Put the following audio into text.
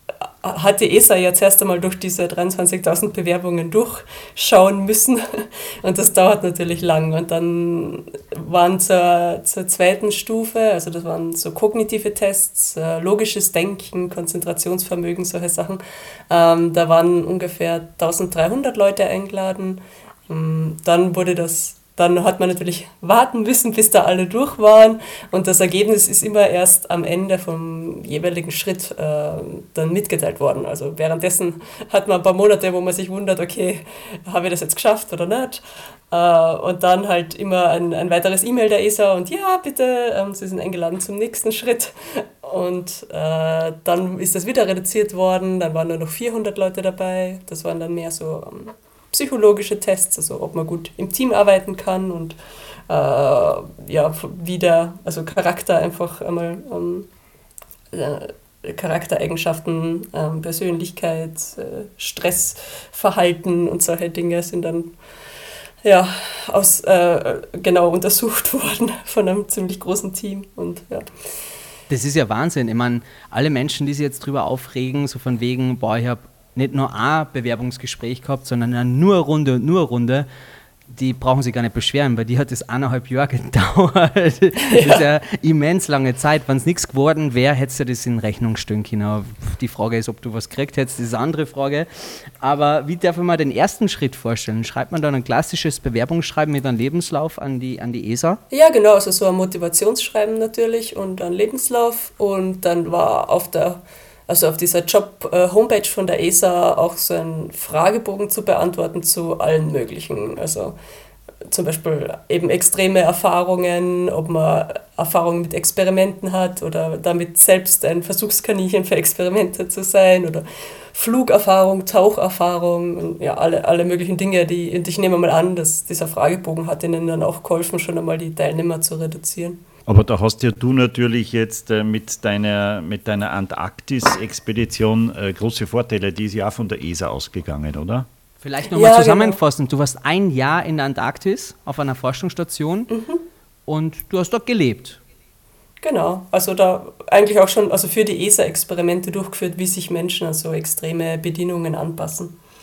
hat die ESA jetzt erst einmal durch diese 23.000 Bewerbungen durchschauen müssen. Und das dauert natürlich lang. Und dann waren zur, zur zweiten Stufe, also das waren so kognitive Tests, äh, logisches Denken, Konzentrationsvermögen, solche Sachen. Ähm, da waren ungefähr 1300 Leute eingeladen. Ähm, dann wurde das dann hat man natürlich warten müssen, bis da alle durch waren. Und das Ergebnis ist immer erst am Ende vom jeweiligen Schritt äh, dann mitgeteilt worden. Also währenddessen hat man ein paar Monate, wo man sich wundert, okay, habe ich das jetzt geschafft oder nicht? Äh, und dann halt immer ein, ein weiteres E-Mail der ESA und ja, bitte, ähm, Sie sind eingeladen zum nächsten Schritt. Und äh, dann ist das wieder reduziert worden, dann waren nur noch 400 Leute dabei. Das waren dann mehr so... Ähm, psychologische Tests, also ob man gut im Team arbeiten kann und äh, ja, wie der also Charakter einfach einmal ähm, äh, Charaktereigenschaften, ähm, Persönlichkeit, äh, Stressverhalten und solche Dinge sind dann ja, aus, äh, genau untersucht worden von einem ziemlich großen Team und ja. Das ist ja Wahnsinn. Ich meine, alle Menschen, die sich jetzt drüber aufregen, so von wegen, boah, ich habe nicht nur ein Bewerbungsgespräch gehabt, sondern nur eine Runde und nur eine Runde. Die brauchen sich gar nicht beschweren, weil die hat es eineinhalb Jahre gedauert. Das ist ja immens lange Zeit. Wenn es nichts geworden wäre, hättest du das in Rechnung stellen können. Die Frage ist, ob du was gekriegt hättest, das ist eine andere Frage. Aber wie darf ich mal den ersten Schritt vorstellen? Schreibt man dann ein klassisches Bewerbungsschreiben mit einem Lebenslauf an die, an die ESA? Ja, genau. Also so ein Motivationsschreiben natürlich und ein Lebenslauf. Und dann war auf der also auf dieser Job-Homepage von der ESA auch so einen Fragebogen zu beantworten zu allen möglichen. Also zum Beispiel eben extreme Erfahrungen, ob man Erfahrungen mit Experimenten hat oder damit selbst ein Versuchskaninchen für Experimente zu sein oder Flugerfahrung, Taucherfahrung ja, alle, alle möglichen Dinge. Die, und ich nehme mal an, dass dieser Fragebogen hat ihnen dann auch geholfen, schon einmal die Teilnehmer zu reduzieren. Aber da hast ja du natürlich jetzt äh, mit deiner, mit deiner Antarktis-Expedition äh, große Vorteile. Die ist ja auch von der ESA ausgegangen, oder? Vielleicht nochmal ja, genau. zusammenfassen. Genau. Du warst ein Jahr in der Antarktis auf einer Forschungsstation mhm. und du hast dort gelebt. Genau, also da eigentlich auch schon also für die ESA Experimente durchgeführt, wie sich Menschen an so extreme Bedingungen anpassen.